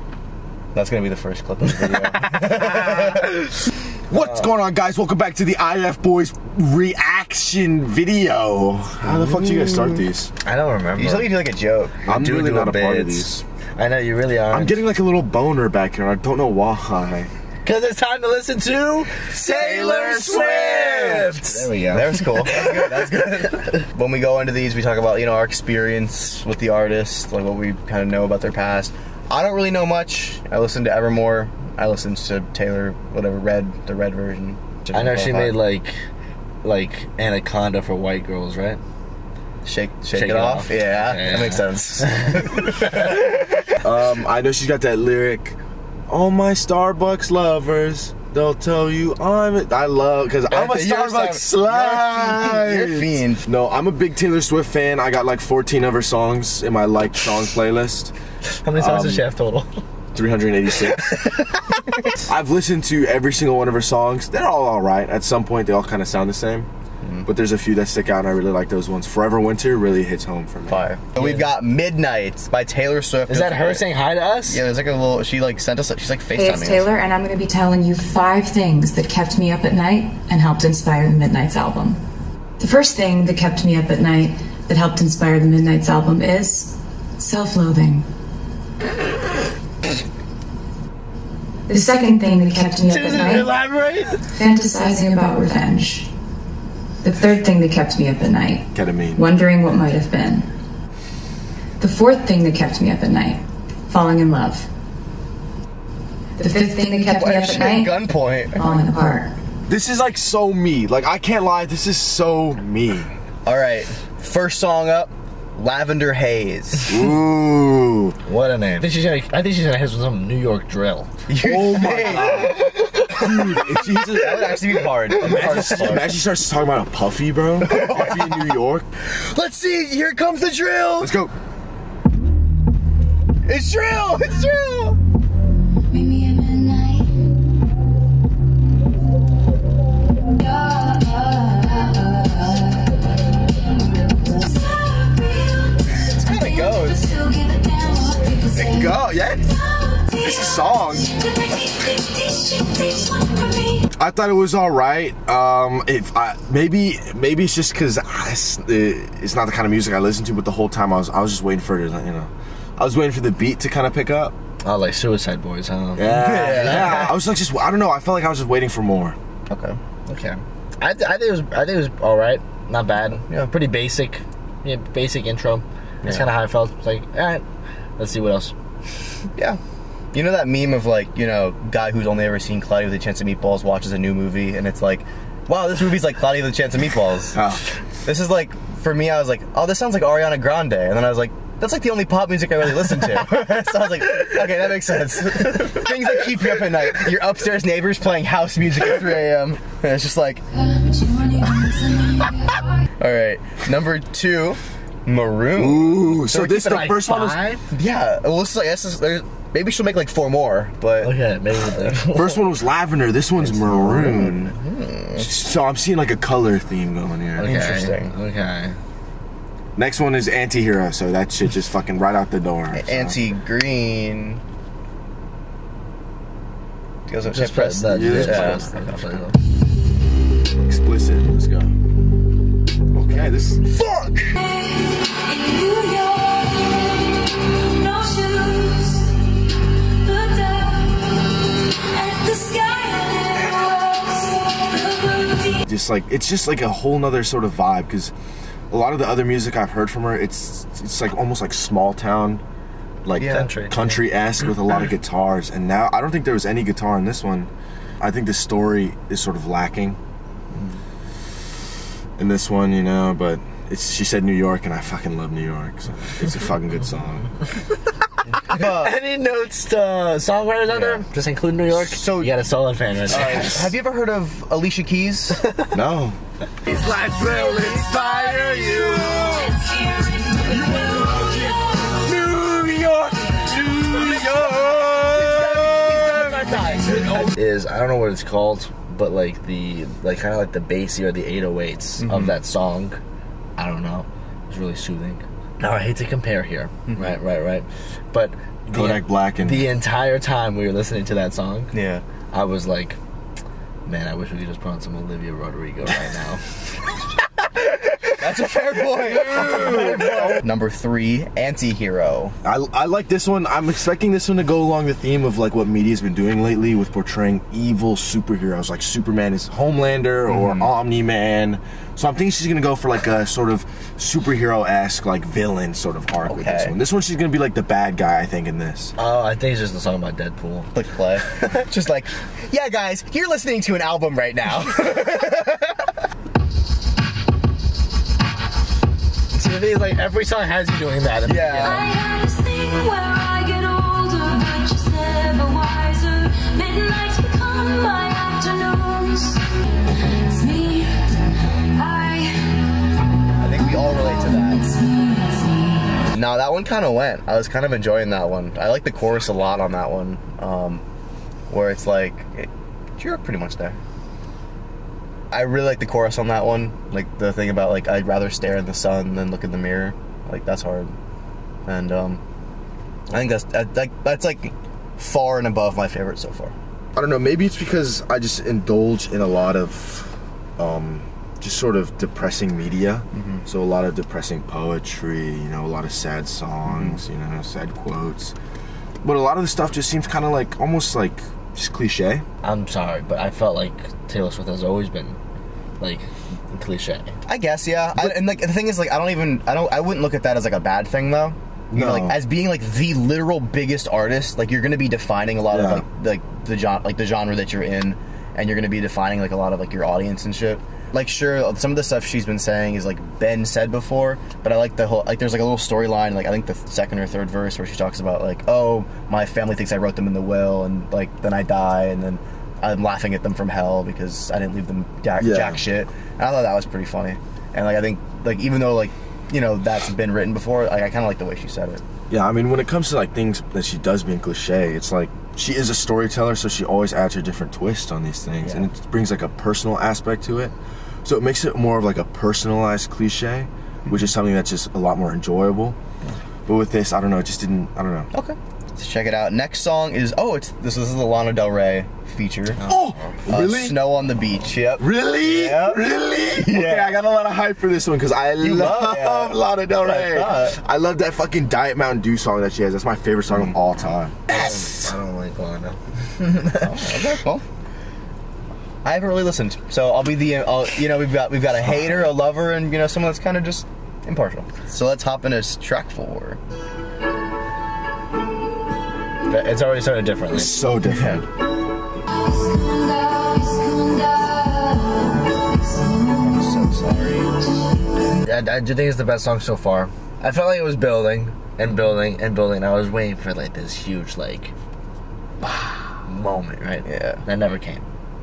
That's gonna be the first clip of the video. What's going on, guys? Welcome back to the IF Boys reaction video. How the fuck do you guys start mm. these? I don't remember. you usually do like a joke. I'm do really do not a part of these. I know you really are. I'm getting like a little boner back here. I don't know why. Because it's time to listen to Taylor Swift. There we go. That was cool. That's good. That's good. when we go into these, we talk about you know our experience with the artist, like what we kind of know about their past. I don't really know much. I listened to Evermore. I listened to Taylor, whatever, Red, the Red version. I know she made like like Anaconda for white girls, right? Shake, shake, it, off. Yeah, Yeah. that makes sense. Um, I know she's got that lyric. All my Starbucks lovers, they'll tell you I'm. I love because I'm a Starbucks Star- slide. You're fiend. No, I'm a big Taylor Swift fan. I got like 14 of her songs in my liked song playlist. How many songs Um, does she have total? 386. I've listened to every single one of her songs. They're all alright. At some point, they all kind of sound the same. But there's a few that stick out, and I really like those ones. Forever Winter really hits home for me. Fire. So we've got Midnight by Taylor Swift. Is that her saying hi to us? Yeah, there's like a little. She like sent us. She's like FaceTiming Hey, it's us. Taylor, and I'm going to be telling you five things that kept me up at night and helped inspire the Midnight's album. The first thing that kept me up at night that helped inspire the Midnight's album is self loathing. The second thing that kept me up at night, elaborate. fantasizing about revenge. The third thing that kept me up at night, Ketamine. wondering what might have been. The fourth thing that kept me up at night, falling in love. The fifth thing that kept me up at night, Gunpoint. falling apart. This is like so me. Like I can't lie. This is so me. All right, first song up, Lavender Haze. Ooh. What a name. I think she's gonna. I think she's gonna hit with some New York drill. Oh my god. Dude, if she That would actually be hard. That'd be hard as fuck. imagine she starts talking about a puffy, bro. Puffy in New York. Let's see. Here comes the drill. Let's go. It's drill. It's drill. Meet me at midnight. It's kind of goes. It go. Yeah. It's a song. I thought it was all right. Um, if I maybe maybe it's just because it's, it's not the kind of music I listen to. But the whole time I was I was just waiting for it. To, you know, I was waiting for the beat to kind of pick up. Oh, like Suicide Boys, huh? Yeah, yeah. I was like just I don't know. I felt like I was just waiting for more. Okay. Okay. I, th- I think it was. I think it was all right. Not bad. You know, pretty basic. Yeah, basic intro. That's Yeah. kind of how I felt. It's like, all right, let's see what else. Yeah. You know that meme of like, you know, guy who's only ever seen Cloudy with a Chance of Meatballs watches a new movie and it's like, wow, this movie's like Cloudy with a Chance of Meatballs. Oh. This is like, for me, I was like, oh, this sounds like Ariana Grande. And then I was like, that's like the only pop music I really listen to. so I was like, okay, that makes sense. Things that keep you up at night. Your upstairs neighbors playing house music at 3 a.m. And it's just like, all right. Number two, Maroon. Ooh, so we're this the first one was Yeah, well, this is like, this is, there's, maybe she'll make like four more, but Okay, maybe. first one was lavender. This one's maroon. So I'm seeing like a color theme going here. Okay, Interesting. Okay. Next one is anti-hero, so that shit just fucking right out the door. so. anti-green. Goes up Just to press that. Yeah, Just yeah. press that. explicit. Let's go. Okay, this. Fuck! Just like it's just like a whole nother sort of vibe because a lot of the other music I've heard from her, it's it's like almost like small town, like Yeah. Country. country esque with a lot of guitars. And now I don't think there was any guitar in this one. I think the story is sort of lacking mm-hmm. in this one, you know. But it's she said New York, and I fucking love New York. So it's a fucking good song. Any notes to songwriters out there? Just include New York. So- you got a solid fan right there. Have you ever heard of Alicia Keys? No, These lights will inspire you. New York, New York. Is I don't know what it's called, but like the like kind of like the bassy or the 808s Mm-hmm. of that song. I don't know. It's really soothing. Now I hate to compare here, mm-hmm. right, right, right, but the, Kodak Black and the entire time we were listening to that song, Yeah. I was like, man, I wish we could just put on some Olivia Rodrigo right now. That's a fair point. Number three, anti-hero. I, I like this one. I'm expecting this one to go along the theme of like what media's been doing lately with portraying evil superheroes. Like Superman is Homelander or mm-hmm. Omni Man. So I'm thinking she's gonna go for like a sort of superhero esque like villain sort of arc with this one. This one she's gonna be like the bad guy. I think in this. Oh, I think it's just a song about Deadpool. Click play. Just like, yeah, guys, you're listening to an album right now. the thing is, like every song has you doing that. in Yeah. I have this thing where I get older, but just never wiser. Midnights become my afternoons. It's me. I. I think we all relate to that. It's me. It's me. No, that one kind of went. I was kind of enjoying that one. I like the chorus a lot on that one, um, where it's like, it, you're pretty much there. I really like the chorus on that one. Like the thing about like I'd rather stare in the sun than look in the mirror. Like that's hard, and um, I think that's that, that, that's like far and above my favorite so far. I don't know. Maybe it's because I just indulge in a lot of, um, just sort of depressing media. So a lot of depressing poetry. You know, a lot of sad songs. You know, sad quotes. But a lot of the stuff just seems kind of like almost like just cliche. I'm sorry, but I felt like Taylor Swift has always been like cliche. I guess yeah. I, and like the thing is like I don't even I don't I wouldn't look at that as like a bad thing though. You know, No. like as being like the literal biggest artist, like you're going to be defining a lot Yeah. of like like the genre like the genre that you're in, and you're going to be defining like a lot of like your audience and shit. Like sure, some of the stuff she's been saying is like been said before, but I like the whole like there's like a little storyline like I think the second or third verse where she talks about like oh my family thinks I wrote them in the will and like then I die and then I'm laughing at them from hell because I didn't leave them jack, Yeah. jack shit. And I thought that was pretty funny. And like I think like even though like you know that's been written before, like I kind of like the way she said it. Yeah, I mean, when it comes to like things that she does being cliche, it's like she is a storyteller, so she always adds her different twist on these things, and it brings like a personal aspect to it. So it makes it more of like a personalized cliche, which is something that's just a lot more enjoyable. But with this, I don't know, it just didn't. I don't know. Okay. Let's check it out. Next song is oh, it's this, this is the Lana Del Rey feature. Oh, Uh, really? Snow on the beach. Yep. Really? Yeah. Really? Okay, I got a lot of hype for this one because I You love, love- yeah. Lana Del Rey. I. I love that fucking Diet Mountain Dew song that she has. That's my favorite song of all time. Yes. I don't like Lana. Okay. Well, I haven't really listened, so I'll be the I'll, you know we've got we've got a hater, a lover, and you know someone that's kind of just impartial. So let's hop into s- track four. But It's already started differently. So different. It's coming down. It's coming down. It's coming So sorry. I, I do think it's the best song so far. I felt like it was building and building and building. I was waiting for like this huge like bah, moment, right? Yeah. That never came.